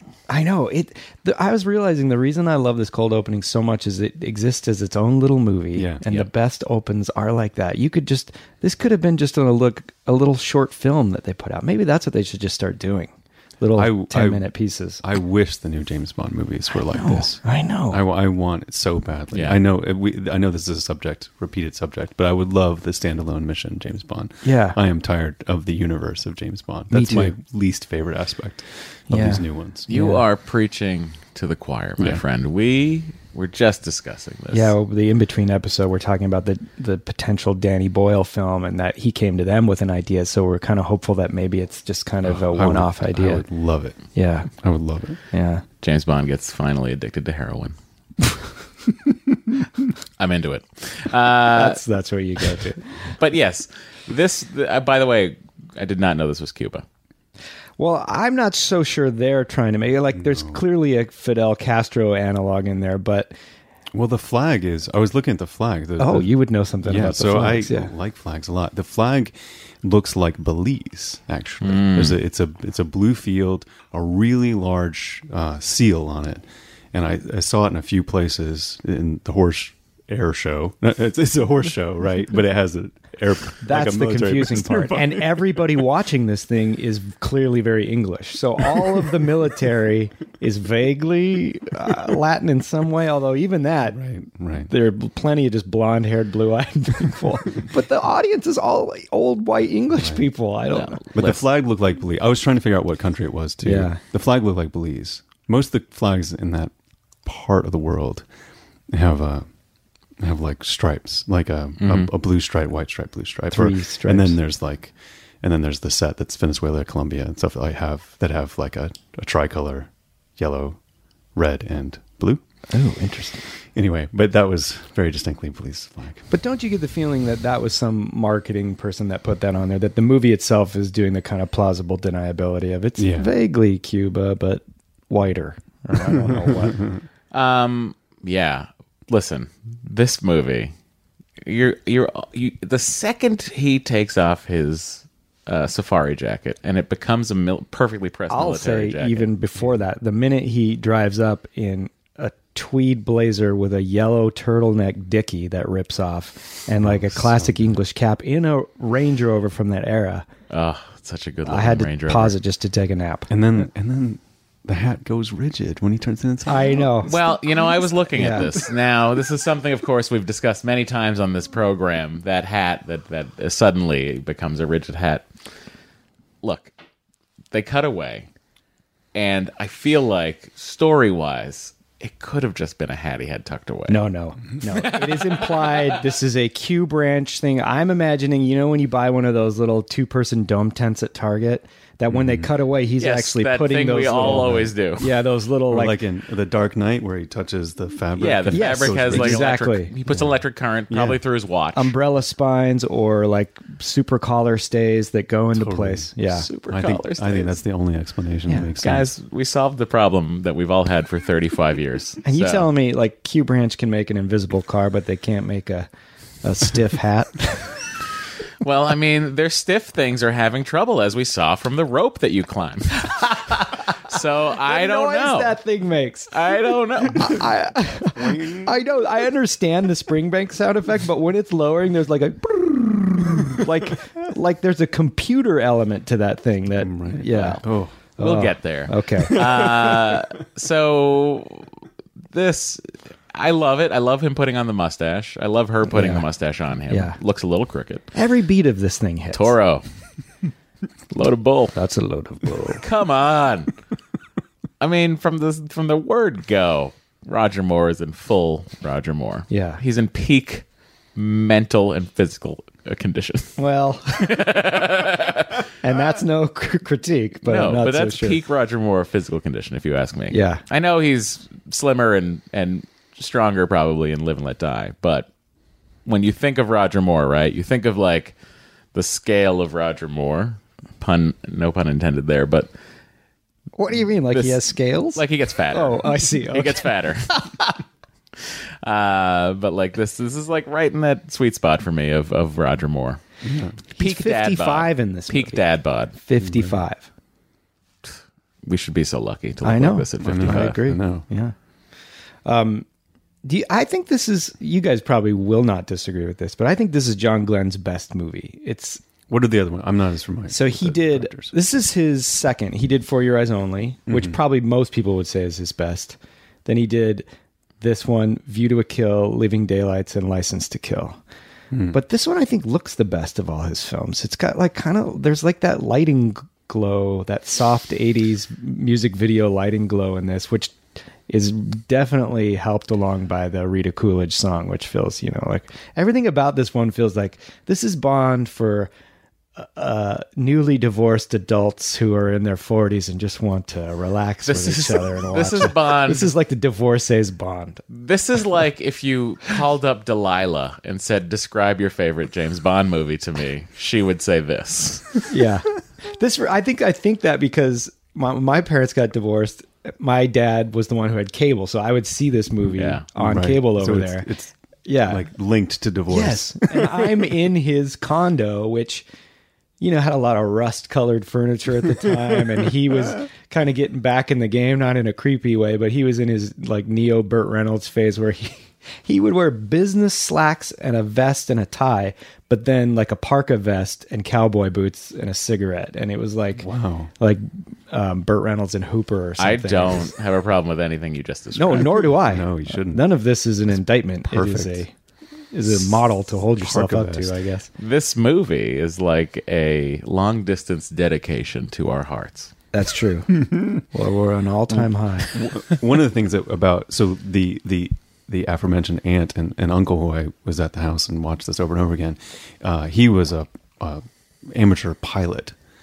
I know it. The, I was realizing the reason I love this cold opening so much is it exists as its own little movie, Yeah. and Yeah. the best opens are like that. You could just this could have been just on a look a little short film that they put out. Maybe that's what they should just start doing, little I- ten I- minute pieces. I wish the new James Bond movies were like know, this. I know. I, w- I want it so badly. Yeah. I know. it- We, I know this is a subject, repeated subject, but I would love the standalone mission James Bond. Yeah. I am tired of the universe of James Bond. Me That's my too. least favorite aspect of Yeah. these new ones. You Yeah. are preaching to the choir, my Yeah. friend. We were just discussing this. yeah, well, the in between episode we're talking about the the potential Danny Boyle film, and that he came to them with an idea. So we're kind of hopeful that maybe it's just kind of a Oh, I would- one off idea. I would love it. Yeah, I would love it. yeah. James Bond gets finally addicted to heroin. I'm into it. Uh, That's that's where you go to. But yes, this, th- uh, by the way, I did not know this was Cuba. Well, I'm not so sure they're trying to make it. Like, there's clearly a Fidel Castro analog in there, but Well, the flag is. I was looking at the flag. The- oh, the- you would know something yeah, about the so flags. I yeah. like flags a lot. The flag looks like Belize, actually. There's a, it's a it's a blue field, a really large uh, seal on it, and I, I saw it in a few places in the horse air show. No, It's, it's a horse show, right? But it has an air. like a That's the military confusing base part. nearby. And everybody watching this thing is clearly very English. So all of the military is vaguely uh, Latin in some way, although even that. right, right. There are plenty of just blonde haired, blue eyed people. but the audience is all old white English people. I don't know. But the flag looked like Belize. I was trying to figure out what country it was too. Yeah. The flag looked like Belize. Most of the flags in that part of the world have uh, have like stripes, like a, a, a blue stripe, white stripe, blue stripe, Mm-hmm. Three and stripes. then there's like, and then there's the set that's Venezuela, Colombia, and stuff that I have that have like a, a tricolor, yellow, red, and blue. Oh, interesting. Anyway, but that was very distinctly Belize flag. But don't you get the feeling that that was some marketing person that put that on there? That the movie itself is doing the kind of plausible deniability of it's Yeah. vaguely Cuba, but whiter. Or I don't know what. Um, yeah. Listen, this movie, you're you're you, the second he takes off his uh, safari jacket and it becomes a mil- perfectly pressed I'll military say jacket. even before that, the minute he drives up in a tweed blazer with a yellow turtleneck dickie that rips off and like a classic English cap in a Range Rover from that era, oh, it's such a good. I had to Range pause Rover. it just to take a nap. And then and then the hat goes rigid when he turns it inside. I know. Well, you know, I was looking at Yeah. this. Now, this is something, of course, we've discussed many times on this program. That hat that that suddenly becomes a rigid hat. Look, they cut away, and I feel like story wise, It could have just been a hat he had tucked away. No, no, no. it is implied this is a Q branch thing. I'm imagining, you know, when you buy one of those little two person dome tents at Target, that when they Mm-hmm. cut away, he's Yes, actually that putting thing those. we all little- always do. Yeah, those little Or like, like, in The Dark Knight where he touches the fabric. Yeah, the and Yes. fabric has like electric. Exactly. He puts electric current probably through his watch. umbrella spines or like super collar stays that go into place. Yeah. Super I think collar I think stays. that's the only explanation that makes sense. Guys, we solved the problem that we've all had for 35 years. And you So, telling me like Q branch can make an invisible car, but they can't make a a stiff hat. Well, I mean, their stiff things are having trouble, as we saw from the rope that you climbed. so I don't Noise know. that thing makes. I don't know. I know. I understand the Springbank sound effect, but when it's lowering, there's like a brrrr, like like there's a computer element to that thing that yeah. Oh, We'll get there. Okay. So this, I love it. I love him putting on the mustache. I love her putting Yeah. the mustache on him. Yeah. Looks a little crooked. Every beat of this thing hits. Toro, load of bull. That's a load of bull. Come on. I mean, from the from the word go, Roger Moore is in full Roger Moore. Yeah. he's in peak mental and physical uh, condition. well, and that's no cr- critique, but no, I'm not but so that's sure. peak Roger Moore physical condition, if you ask me. Yeah. I know he's slimmer and and stronger probably in Live and Let Die, but when you think of Roger Moore, right, you think of like the scale of Roger Moore. Pun, no pun intended there, but What do you mean? Like he This- has scales? like he gets fatter. oh, I see. He Okay. gets fatter. uh, but like this, this is like right in that sweet spot for me of of Roger Moore. He's 55 bod. in this peak movie. dad bod. Fifty-five. We should be so lucky to look I know. like this at I fifty I five. agree. I know. Yeah. Um, do you, I think this is? You guys probably will not disagree with this, but I think this is John Glenn's best movie. It's What are the other one? I'm not as familiar. so with he the did. directors. Mm-hmm. This is his second. He did For Your Eyes Only, which probably most people would say is his best. Then he did this one, View to a Kill, Living Daylights, and License to Kill. Mm. But this one I think looks the best of all his films. It's got like kind of there's like that lighting g- glow, that soft 80s music video lighting glow in this, which is definitely helped along by the Rita Coolidge song, which feels, you know, like everything about this one feels like this is Bond for uh, newly divorced adults who are in their 40s and just want to relax This with is- each other and watch this is a- Bond. This is like the divorcees Bond. This is like if you called up Delilah and said, "Describe your favorite James Bond movie to me." She would say this. yeah this i think i think that because my, my parents got divorced my dad was the one who had cable so i would see this movie Yeah, on Right. cable over So it's- there It's yeah like linked to divorce. yes and i'm in his condo which you know had a lot of rust colored furniture at the time and he was kind of getting back in the game not in a creepy way but he was in his like neo burt reynolds phase where he he would wear business slacks and a vest and a tie but then like a parka vest and cowboy boots and a cigarette and it was like Wow. like um, burt reynolds and hooper or something I don't have a problem with anything you just described. no nor do i No, you shouldn't. none of this is an indictment it is perfect. a is a model to hold yourself Parka up vest. to i guess This movie is like a long distance dedication to our hearts. That's true. well, we're on all Mm. time high. One of the things that about so the the the aforementioned aunt and, and uncle who I was at the house and watched this over and over again, uh, he was a, a amateur pilot,